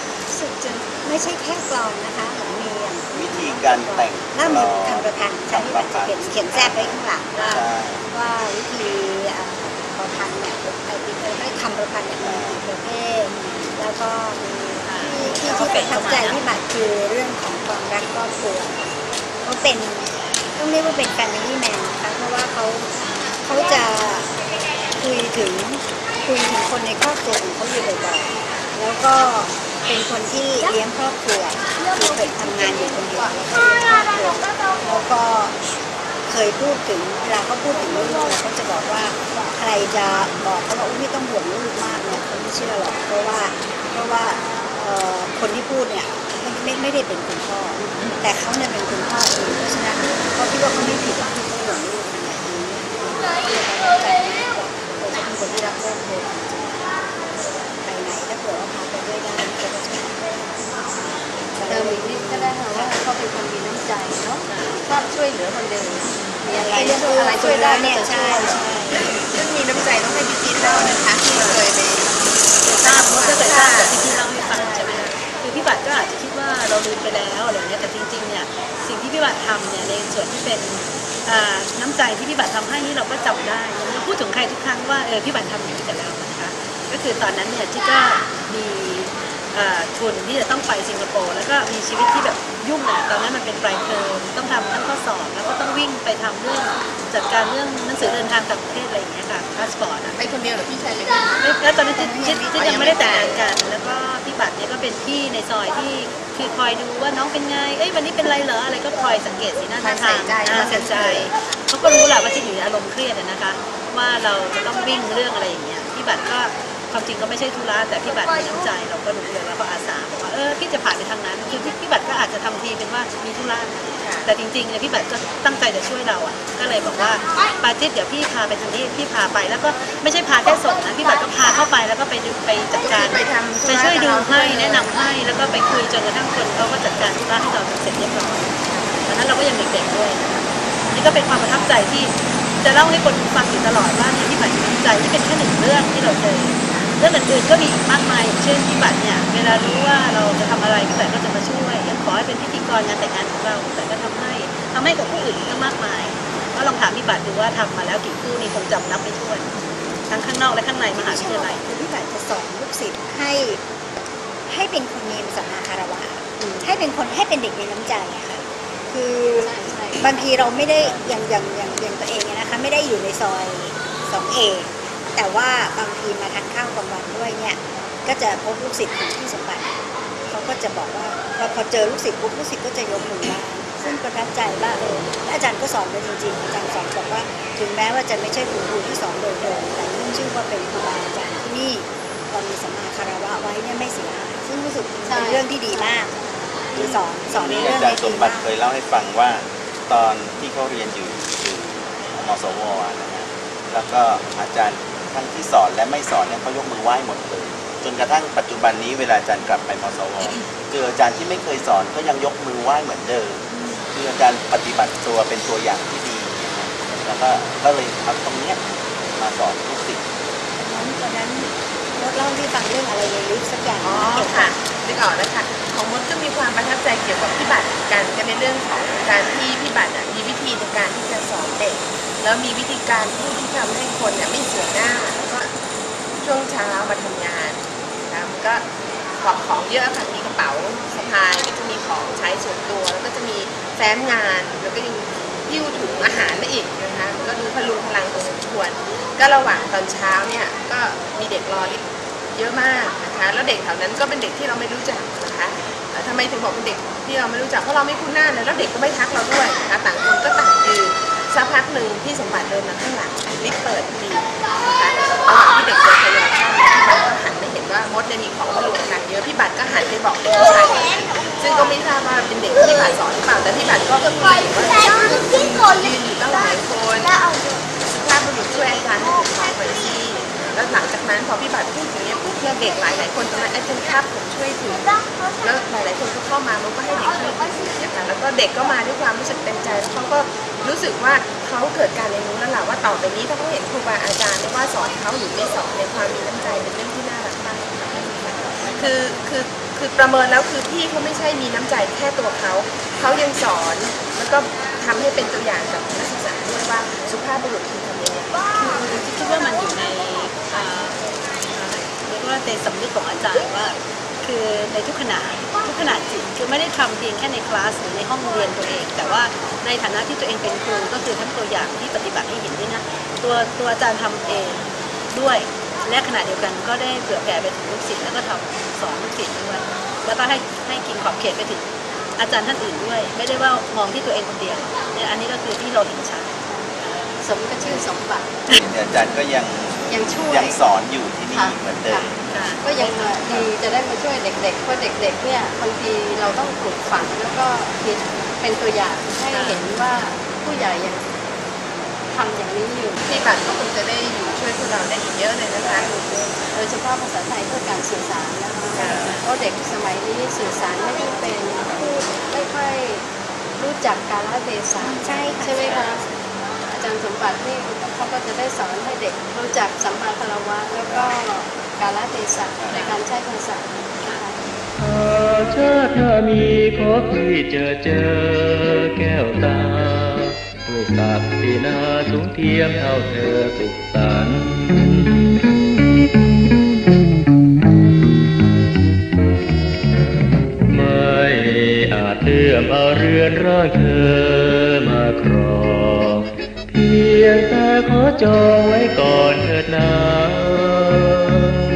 รู้สึกจะไม่ใช่แค่กลอนนะคะเหมือนมีอย่างวิธี การแต่งกถ้ารมีอนคำประพันธ์ใช่ที่มันจะเขียนเขียนแทรกไว้ข้างหลังว่าใช่ว่าวิธีเอ่อประพันธ์เนี่ยไอ้ที่เขาให้คำประพันธ์เนี่ยมีกี่ประเภทแล้วก็มีที่ที่ที่ประทับใจที่บัตรคือเรื่องของความรักครอบครัวเขาเป็นต้องเรียกว่าเป็นแฟมิลี่แมนนะคะเพราะว่าเขาเขาจะคุยถึงคุยถึงคนในครอบครัวของเขาอยู่บ่อยๆแล้วก็ เป็นคนที่เลี้ยงครอบครัวคือเคยทำงานอยู่คนเดียวแล้วก็เลี้ยงครอบครัวแล้วก็เคยพูดถึงเวลาเขาพูดถึงลูกเขาจะบอกว่าใครจะบอกเขาว่าอุ๊ยไม่ต้องห่วงลูกมากเนี่ยเขาไม่เชื่อหรอกเพราะว่าเพราะว่าคนที่พูดเนี่ยไม่ไม่ได้เป็นคุณพ่อ แต่เขาเนี่ยเป็นคุณพ่อเองเพราะฉะนั้นเขาคิดว่าเขาไม่ผิดหรอกที่เขาห่วงลูกขนาดนี้เขาเลยเขาเป็นคนที่รักครอบครัวจริงๆไปไหนถ้า เผื่อว่าพาไปด้วยได้เขาก็จะเติมอีกนิดก็ได้ค่ะว่าเขาเป็นคนมีน้ำใจเนาะชอบช่วยเหลือคนเดินมีอะไรไอ้เรื่องช่วยอะไรช่วยได้เนี่ยใช่วยใช่เรื่องมีน้ำใจต้องให้พี่จิ๊ดเล่านะคะที่เคยไปทราบว่าก็เคยทราบจากที่พี่เล่าให้ฟังใช่ไหมคือพี่บัตรก็อาจจะคิดว่าเราลืมไปแล้วอะไรเงี้ยแต่จริงๆเนี่ยสิ่งที่พี่บัตรทำเนี่ยในส่วนที่เป็นน้ำใจที่พี่บัตรทำให้นี่เราก็จำได้เราพูดถึงใครทุกครั้งว่าเออพี่บัตรทำอย่างนี้กันแล้ว ก็คือตอนนั้นเนี่ยที่ก็มีอ่าทุนที่จะต้องไปสิงคโปร์แล้วก็มีชีวิตที่แบบยุ่งอะตอนนั้นมันเป็นปลายเทอมต้องทำทั้งข้อสอบแล้วก็ต้องวิ่งไปทำเรื่องจัดการเรื่องหนังสือเดินทางต่างประเทศอะไรอย่างเงี้ยค่ะพาสปอร์ตอะไปคนเดียวหรือพี่ชายไปด้วยคะไม่แล้วตอนนั้นจิ๊ดจิ๊ดจิ๊ดยังไม่ได้แต่งงานกัน แล้วก็พี่บัตรเนี่ยก็เป็นพี่ในซอยที่คือคอยดูว่าน้องเป็นไงเอ้ยวันนี้เป็นไรเหรออะไรก็คอยสังเกตสีหน้าท่าทางอ่าใส่ใจเขาก็รู้แหละว่าจิ๊ดอยู่ในอารมณ์เครียดอะนะคะ ว่าเราจะต้องวิ่งเรื่องอะไรอย่างเงี้ยพี่บัตรก็ ความจริงก็ไม่ใช่ธุระแต่พี่บัตรมีน้ำใจเราก็รู้เลยว่าเขาอาสาบอกว่าเออพี่จะผ่านไปทางนั้นคือพี่พี่บัตรก็อาจจะทำทีเป็นว่ามีธุระแต่จริงๆเนี่ยพี่บัตรก็ตั้งใจจะช่วยเราอะก็เลยบอกว่าปาจิตเดี๋ยวพี่พาไปทางนี้พี่พาไปแล้วก็ไม่ใช่พาแค่ส่งนะพี่บัตรก็พาเข้าไปแล้วก็ไปดูไปจัดการไปทำธุไประช่วยดูให้แนะนำให้แล้วก็ไปคุยจนกระทั่งคนเขาก็จัดการธุระให้เราเสร็จเรียบร้อยตอนนั้นเราก็ยังเด็กๆด้วยนะคะนี่ก็เป็นความประทับใจที่จะเล่าให้คนฟังอยู่ตลอดว่าเนี่ยพี่บัตรมีน้ำใจที่เป็นแค่หนึ่งเรื่องที่เราเจอ เรื่องอื่นๆก็มีอีกมากมายอย่างเช่นพี่บัตรเนี่ยเวลารู้ว่าเราจะทำอะไรพี่บัตรก็จะมาช่วยอย่างขอให้เป็นพิธีกรงานแต่งงานของเราพี่บัตรก็ทำให้ทำให้กับผู้อื่นอีกตั้งมากมายก็ลองถามพี่บัตรดูว่าทำมาแล้วกี่คู่นี่คงจำนับไม่ถ้วนทั้งข้างนอกและข้างในมหาวิทยาลัยคือพี่บัตรจะสอนลูกศิษย์ให้ ให้เป็นคนมีสัมมาคารวะให้เป็นคนให้เป็นเด็กมีน้ำใจอะค่ะคือบางทีเราไม่ได้อย่างอย่างอย่างอย่างตัวเองเนี่ยนะคะไม่ได้อยู่ในซอยสองเอ แต่ว่าบางทีมาทานข้าวกลางวันด้วยเนี่ย ก็จะพบลูกศิษย์ของพี่สมบัติเขาก็จะบอกว่าพอพอเจอลูกศิษย์ปุ๊บลูกศิษย์ก็จะยกมือไหว้ซึ่งประทับใจว่าเออและอาจารย์ก็สอนเลยจริงๆอาจารย์สอนบอกว่า ถึงแม้ว่าจะไม่ใช่คุณครูที่สอนโดยตรงแต่ขึ้นชื่อว่าเป็นครูบาอาจารย์ที่นี่เรามีสัมมาคารวะไว้เนี่ยไม่เสียหายซึ่งรู้สึกเป็นเรื่องที่ดีมากคือสอนสอนในที่เรื่ออางจารนี้ย์สดีมบัมาติกเคยเล่าให้ฟังว่าตอนที่เขาเรียนอยู่อยู่มสวอะนะฮะแล้วก็อาจารย์ ทั้งที่สอนและไม่สอนเนี่ยเขายกมือไหว้หมดเลย จนกระทั่งปัจจุบันนี้เวลาอาจารย์กลับไปมสวเจออาจารย์ที่ไม่เคยสอนก็ยังยกมือไหว้เหมือนเดิมคืออาจารย์ปฏิบัติตัวเป็นตัวอย่างที่ดีแล้วก็ก็เลยเอาตรงเนี้ยมาสอนลูกศิษย์ตอนนั้น เล่าที่ฟังเรื่องอะไรในลิฟสักอย่างอ๋อค่ะนึกออกแล้วค่ะ ของมดก็มีความประทับใจเกี่ยวกับพี่บัตรกันก็ในเรื่องของการที่พี่บัตรอะมีวิธีในการที่จะสอนเด็ก แล้วมีวิธีการพูดที่ทำให้คนเนี่ยไม่เสียหน้าแล้วก็ช่วงเช้ามาทำงานนะมันก็ขอบของเยอะค่ะมีกระเป๋าสะพายก็จะมีของใช้ส่วนตัว แล้วก็จะมีแฟ้มงานแล้วก็ยังยิ้วถุงอาหารมาอีกนะคะก็ดูพลุงพลังพอสมควรก็ระหว่างตอนเช้าเนี่ยก็มีเด็กรอลิฟ เยอะมากนะคะแล้วเด็กแถวนั้นก็เป็นเด็กที่เราไม่รู้จักนะคะเอ่อทำไมถึงบอกเป็นเด็กที่เราไม่รู้จักเพราะเราไม่คุ้นหน้าเลยแล้วเด็กก็ไม่ทักเราด้วยนะคะต่างคนก็ต่างยืนสักพักหนึ่งพี่สมบัติเดินมาข้างหลังลิฟต์เปิดพอดีนะคะระหว่างที่เด็กเดินทยอยเข้ามาพี่บัตรก็หันไปเห็นว่ามดเนี่ยมีของพลุงพลังเยอะพี่บัตรก็หันไปบอกเด็กผู้ชายคนนั้นซึ่งก็ไม่ทราบว่าเป็นเด็กที่พี่บัตรสอนหรือเปล่าแต่พี่บัตรก็อึ้งไปว่ายืนอยู่ตั้งหลายคนสุภาพบุรุษช่วยอาจารย์ให้ถึงของหน่อยสิ แล้วหลังจากนั้นพอพี่บัตรพูดอย่างนี้ยปุ๊บเนี่ยเด็กหลายหลายคนตรงนั้นไอ้เป็นครับผมช่วยถือแล้วหลายหลายคนก็เข้ามามันก็ให้เด็กช่วยถือนะคะแล้วก็เด็กก็มาด้วยความรู้สึกเต็มใจแล้วเขาก็รู้สึกว่าเขาเกิดการเรียนรู้แล้วแหละว่าต่อไปนี้ถ้าเขาเห็นครูบาอาจารย์ไม่ว่าสอนเขาหรือไม่สอนในความมีน้ำใจเป็นเรื่องที่น่ารักมากคือคือคือประเมินแล้วคือพี่เขาไม่ใช่มีน้ำใจแค่ตัวเขาเขายังสอนแล้วก็ทำให้เป็นตัวอย่างกับนักศึกษาด้วยว่าสุภาพบุรุษคือทำยังไงคือคิดว่ามันอยู่ใน เรียกว่าในสำนึกของอาจารย์ว่า คือในทุกขณะทุกขณะจิตคือไม่ได้ทำเพียงแค่ในคลาสหรือในห้องเรียนตัวเอง แต่ว่าในฐานะที่ตัวเองเป็นครูก็คือทั้งตัวอย่างที่ปฏิบัติให้เห็นด้วยนะตัวตัวอาจารย์ทำเองด้วยและขณะเดียวกันก็ได้เผื่อแผ่ไปถึงลูกศิษย์แล้วก็ทำสอนลูกศิษย์ด้วยแล้วก็ให้ให้กินขอบเขตไปถึงอาจารย์ท่านอื่นด้วย ไม่ได้ว่ามองที่ตัวเองคนเดียวเนี่ยอันนี้ก็คือที่เราเห็นชัดสมกับชื่อสมบัติอาจารย์ก็ยัง ยังช่วยยังสอนอยู่ที่นี่เหมือนเดิมก็ยังดีจะได้มาช่วยเด็กๆเพราะเด็กๆเนี่ยบางทีเราต้องปลูกฝังแล้วก็เป็นตัวอย่างให้เห็นว่าผู้ใหญ่ยังทำอย่างนี้อยู่พี่บัตรก็คงจะได้อยู่ช่วยพวกเราได้อีกเยอะเลยนะคะโดยเฉพาะภาษาไทยเพื่อการสื่อสารนะคะเพราะเด็กสมัยนี้สื่อสารไม่ได้เป็นพูดไม่ค่อยรู้จักกาลเทศะใช่ใช่ไหมคะอา จารย์สมบัตินี่เขาก็จะได้สอนให้เด็กรู้จักสัมมาคารวะแล้วก็กาลเทศะในการใช้ภาษานะคะถ้าชาติหน้ามีขอพี่เจอเจอแก้วตาด้วยศักดินาสูงเทียมเท่าเธอสุขสันต์ไม่อาจเลื่อมเอาเรือนร่างเธอมาครองเพียงแต่ขอจองไว้ก่อนเถิดนา